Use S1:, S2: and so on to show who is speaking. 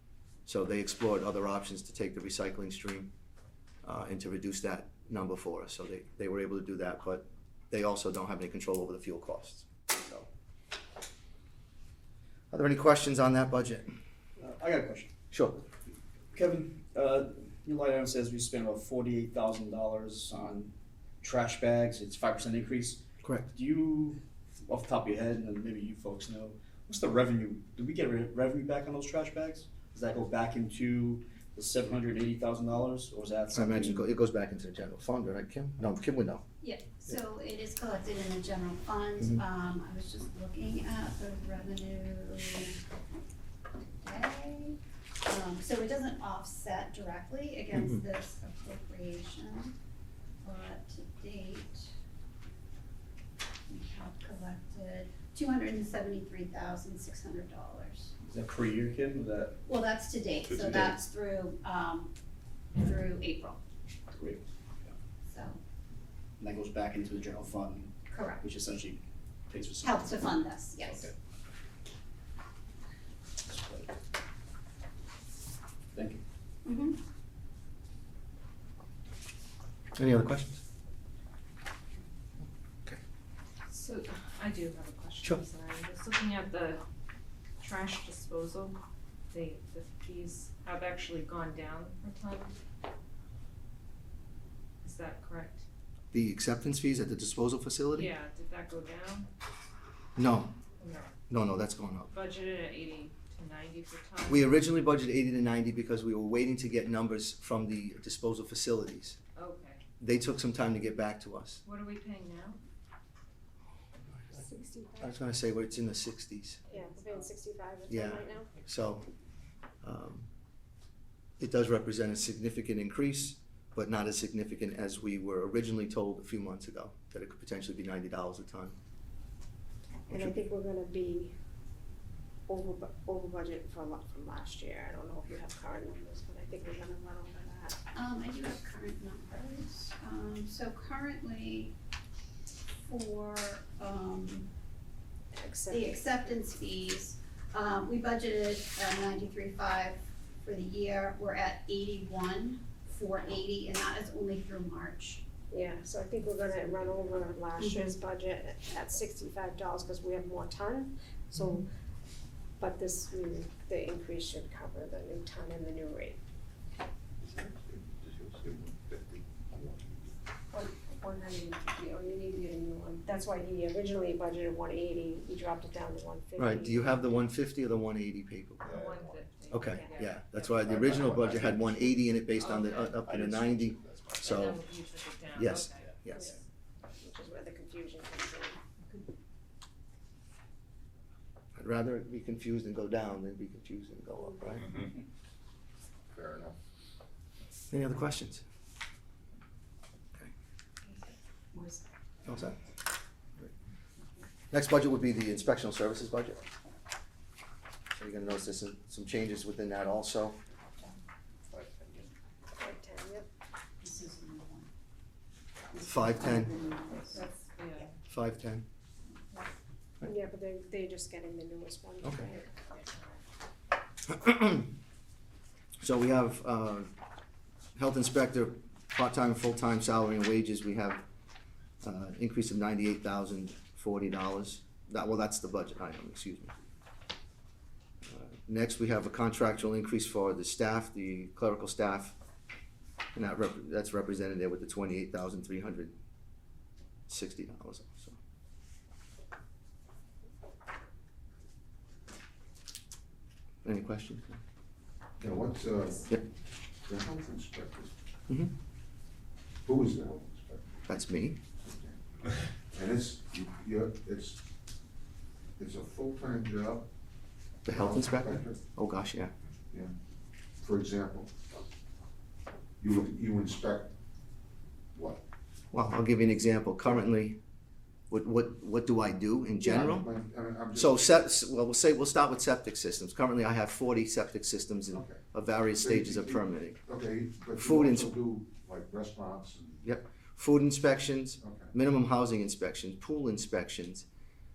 S1: So they explored other options to take the recycling stream uh, and to reduce that number for us. So they, they were able to do that, but they also don't have any control over the fuel costs, so. Are there any questions on that budget?
S2: Uh, I got a question.
S1: Sure.
S2: Kevin, uh, your line item says we spent about forty-eight thousand dollars on trash bags. It's five percent increase.
S1: Correct.
S2: Do you, off the top of your head, and maybe you folks know, what's the revenue? Do we get re- revenue back on those trash bags? Does that go back into the seven hundred eighty thousand dollars, or is that
S1: I
S2: something?
S1: imagine it go- it goes back into the general fund, right, Kim? No, Kim would know.
S3: Yeah, so it is collected in the general fund,
S2: Mm-hmm.
S1: Mhm.
S3: um, I was just looking at the revenue today. Um, so it doesn't offset directly
S2: Mm-hmm.
S3: against this appropriation, but to date, we have collected two hundred and seventy-three thousand, six hundred dollars.
S2: Is that per year, Kim? Is that
S3: Well, that's to date,
S2: To
S3: so
S2: date.
S3: that's through, um, through April,
S2: great?
S3: so,
S2: And that goes back into the general fund,
S3: correct,
S2: which essentially pays for some.
S3: help to fund this, yes.
S2: Okay. Thank you.
S3: Mhm.
S1: Any other questions?
S4: So I do have a question,
S1: Sure.
S4: I'm sorry, I was looking at the trash disposal, they, the fees have actually gone down per ton. Is that correct?
S1: The acceptance fees at the disposal facility?
S4: Yeah, did that go down?
S1: No,
S4: No,
S1: no, no, that's going up.
S4: budgeted at eighty to ninety per ton?
S1: We originally budgeted eighty to ninety because we were waiting to get numbers from the disposal facilities.
S4: Okay,
S1: They took some time to get back to us.
S4: what are we paying now?
S1: I was gonna say, well, it's in the sixties,
S5: Yeah, it's been sixty-five or
S1: Yeah.
S5: something right now.
S1: so, um, it does represent a significant increase, but not as significant as we were originally told a few months ago, that it could potentially be ninety dollars a ton.
S5: And I think we're gonna be over, bu- over budget from, la- from last year. I don't know if you have current numbers, but I think we're gonna run over that.
S3: Um, I do have current numbers, um, so currently for, um,
S5: Except,
S3: the acceptance fees, um, we budgeted uh, ninety-three five for the year, we're at eighty-one, four eighty, and that is only through March.
S5: yeah, so I think we're gonna run over last year's budget at sixty-five dollars, cause we have more ton. So, but this, new- the increase should cover the new ton and the new rate. One hundred and fifty, or you need to get a new one. That's why he originally budgeted one eighty, he dropped it down to one fifty.
S1: Right, do you have the one fifty or the one eighty paper?
S4: The one fifty?
S1: Okay, yeah, that's why the original budget had one eighty in it based on the, uh, up to the ninety,
S4: And
S1: so,
S4: then you took it down,
S1: yes.
S4: okay.
S1: yes.
S5: Which is where the confusion comes in.
S1: I'd rather it be confused and go down than be confused and go up, right?
S6: Fair enough.
S1: Any other questions? All set? Next budget would be the inspectional services budget. So you're gonna notice there's some, some changes within that also.
S5: Right, Ted, yep.
S3: This is the new one.
S1: Five ten,
S4: That's, yeah.
S1: five ten,
S5: Yeah, but they, they're just getting the newest one.
S1: Okay.
S5: right?
S1: So we have, uh, health inspector, part-time, full-time salary and wages, we have, uh, increase of ninety-eight thousand forty dollars. That, well, that's the budget item, excuse me. Uh, Next, we have a contractual increase for the staff, the clerical staff, and that rep, that's represented there with the twenty-eight thousand three hundred sixty dollars, so. Any questions?
S6: Now, what's, uh,
S1: Yep.
S6: the health inspector?
S1: Mhm.
S6: Who is the health inspector?
S1: That's me.
S6: And it's, you- you're, it's, it's a full-time job?
S1: The health inspector? Oh, gosh, yeah.
S6: Yeah. For example, you, you inspect what?
S1: Well, I'll give you an example. Currently, what, what, what do I do in general?
S6: Yeah, I'm- I'm- I'm just-
S1: So, sep- well, we'll say, we'll start with septic systems. Currently, I have forty septic systems in
S6: Okay.
S1: of various stages of permitting.
S6: Okay, but
S1: Food
S6: you
S1: ins-
S6: also do like restaurants and,
S1: Yep. Food inspections,
S6: okay.
S1: minimum housing inspections, pool inspections.